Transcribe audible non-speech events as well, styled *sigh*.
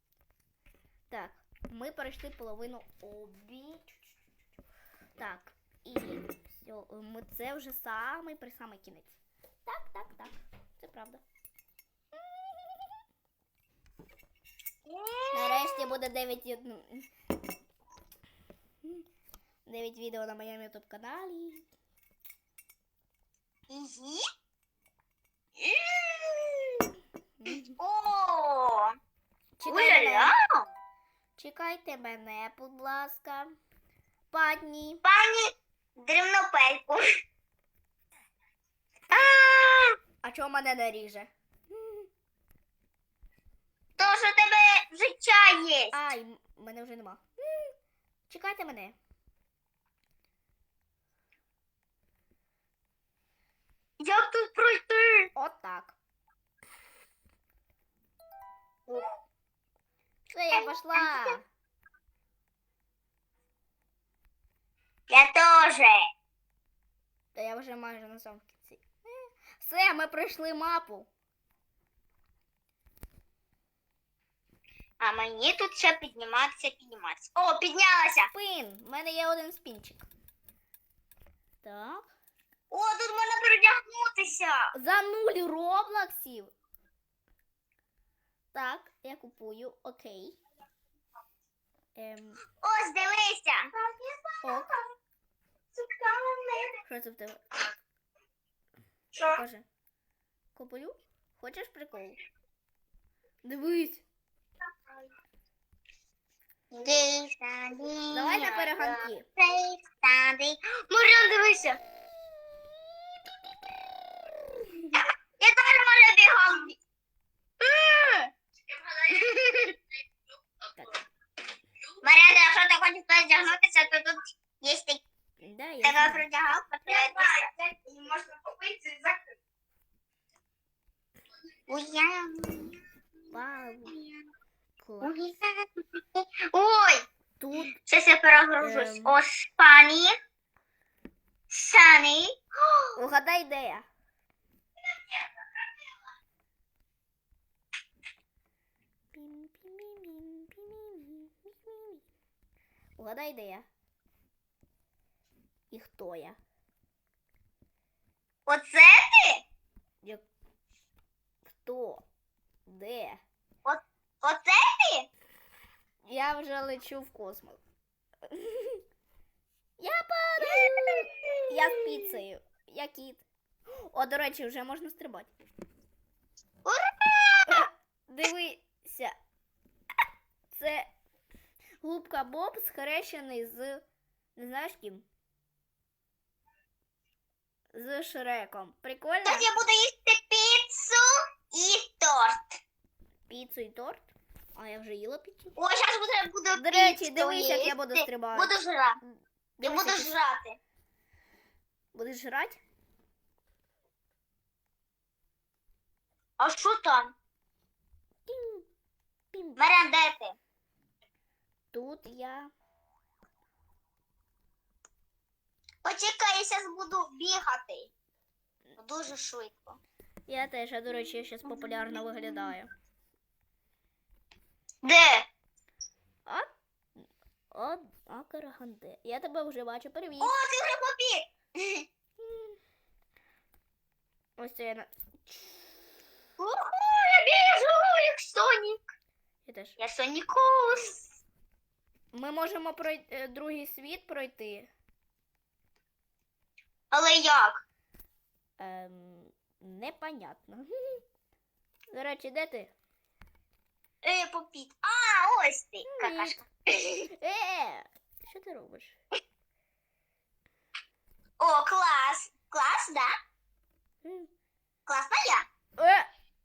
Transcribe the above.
Так, ми пройшли половину обі. Так, і все, ми це вже самий при самий кінець. Так, так, так. Це правда. Нарешті буде 9, ід- ну, 9 відео на моєму YouTube каналі. Ізі? О! Чекайте мене. Уля-ля! Чекайте мене, будь ласка. Пані. Пані дрібнопельку. А, чого мене не ріже? То, що тебе життя є. Ай, мене вже нема. Чекайте мене. Як тут пройти? От я пошла. Я теж. Та я вже майже на самому кінці. Все, ми пройшли мапу. А мені тут ще підніматися, підніматися. О, піднялася. Пин, в мене є один спінчик. Так. О, тут можна передягнутися. За нуль роблоксів. Так, я купую. Окей. Ем, Ось, дивися. ок. Що це в тебе? Що? Покажи. Куплю? Хочеш прикол? Дивись. Давай на перегонки. Маріан, дивися. Я теж можу бігом. Так. Маріан, якщо ти хочеш передягнутися, то тут є такі Така знаю. продягалка. Можна купити і закрити. Вау. Ой, Тут зараз я перегружусь. Ем. Ось пані. Сані. угадай, де я. Угадай, де я. І хто я? Оце ти? Як... Хто? Де? Оце ти? Я вже лечу в космос. *laughs* Я падаю! Я з піцею. Я кіт. О, до речі, вже можна стрибати. Ура! *laughs* Дивися. Це губка Боб схрещений з. Не знаєш ким? З Шреком. Прикольно? Зараз я буду їсти піцу і торт. Піцу і торт. А я вже їла піцу. О, зараз буду, буду До речі, піцу дивись, як я буду їсти. стрибати. Буду жрати. Я Дивись, буду як я- жрати. Будеш жрати? А що там? Пім, пім. Маріан. Тут я. Почекай, я зараз буду бігати. Дуже швидко. Я теж, а до речі, я зараз популярно виглядаю. Де? А? О, а Караганде. Я тебе вже бачу, привіт. О, ти вже побіг. *laughs* Ось це я на. Уху, я біжу, як Сонік. Я теж. Я Сонікус. Ми можемо пройти другий світ пройти. Але як? Ем, непонятно. *laughs* До речі, де ти? Е, попіт. А, ось ти, какашка. *laughs* Е, що ти робиш? О, клас. Клас, да? Класна я. Е,